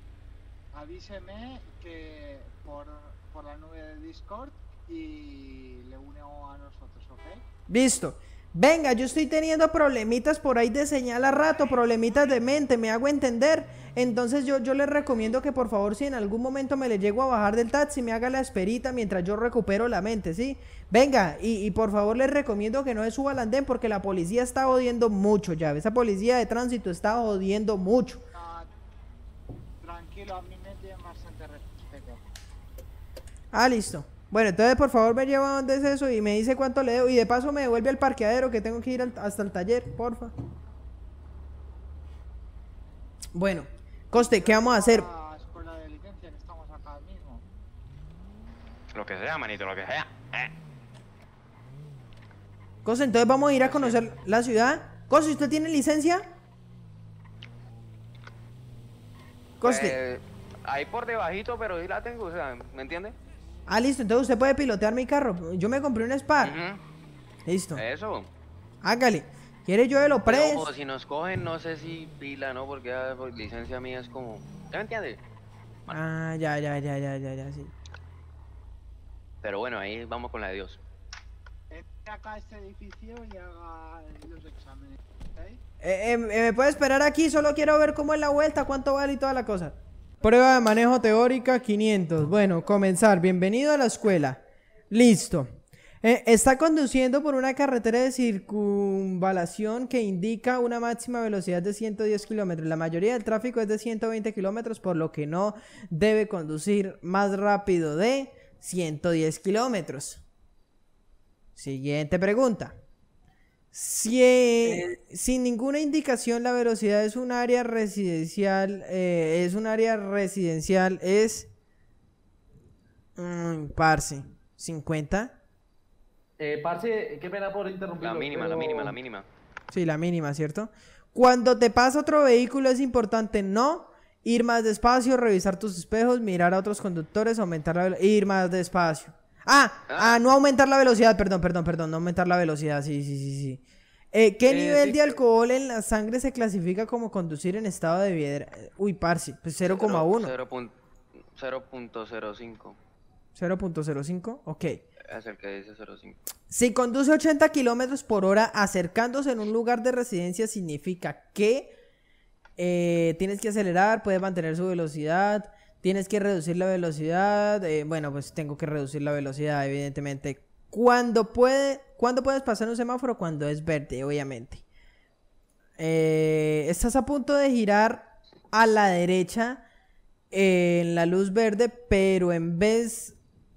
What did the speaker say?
avíseme que por, por la nube de Discord y le une a nosotros, ¿ok? Listo. Venga, yo estoy teniendo problemitas por ahí de señal a rato, problemitas de mente, me hago entender. Entonces yo, yo les recomiendo que por favor si en algún momento me le llego a bajar del taxi, me haga la esperita mientras yo recupero la mente, ¿sí? Venga, y, y por favor les recomiendo que no se suba al andén porque la policía está jodiendo mucho ya. Esa policía de tránsito está jodiendo mucho. Tranquilo, a mí me tiene bastante respeto. Ah, listo. Bueno, entonces por favor me lleva a donde es eso y me dice cuánto le debo. Y de paso me devuelve al parqueadero que tengo que ir al- hasta el taller, porfa. Bueno, Coste, ¿qué vamos a hacer? La escuela de licencia que estamos acá mismo. Lo que sea, manito, lo que sea. Eh. Coste, entonces vamos a ir a conocer la ciudad. Coste, ¿usted tiene licencia? Coste. Pues, ahí por debajito, pero sí la tengo, o sea, ¿me entiende? Ah, listo, entonces usted puede pilotear mi carro. Yo me compré un Spark. Listo. Eso. Hágale. ¿Quiere yo de lo ojo, si nos cogen, no sé si pila, ¿no? Porque ya, pues, licencia mía es como... ¿Ya me entiendes? Ah, ya, ya, ya, ya, ya, ya, sí. Pero bueno, ahí vamos con la de Dios. Acá este edificio y haga los exámenes. Eh, eh, eh, ¿Me puede esperar aquí? Solo quiero ver cómo es la vuelta, cuánto vale y toda la cosa. Prueba de manejo teórica 500. Bueno, comenzar. Bienvenido a la escuela. Listo. Eh, está conduciendo por una carretera de circunvalación que indica una máxima velocidad de 110 kilómetros. La mayoría del tráfico es de 120 kilómetros, por lo que no debe conducir más rápido de 110 kilómetros. Siguiente pregunta. Si, eh, sin ninguna indicación la velocidad es un área residencial, eh, es un área residencial, es... Mm, parce, 50. Eh, parce, qué pena por interrumpir. La mínima, la mínima, la mínima. Sí, la mínima, ¿cierto? Cuando te pasa otro vehículo es importante no ir más despacio, revisar tus espejos, mirar a otros conductores, aumentar la velocidad, ir más despacio. Ah, ah, no aumentar la velocidad, perdón, perdón, perdón, no aumentar la velocidad, sí, sí, sí, sí. Eh, ¿Qué Eh, nivel de alcohol en la sangre se clasifica como conducir en estado de ebriedad? Uy, parce, pues 0,1. 0.05. 0.05, ok. Es el que dice 0.5. Si conduce 80 kilómetros por hora acercándose en un lugar de residencia, significa que eh, tienes que acelerar, puedes mantener su velocidad, tienes que reducir la velocidad. eh, bueno, pues tengo que reducir la velocidad, evidentemente. Cuando puede, ¿Cuándo puedes pasar un semáforo? Cuando es verde, obviamente. Eh, estás a punto de girar a la derecha eh, en la luz verde, pero en vez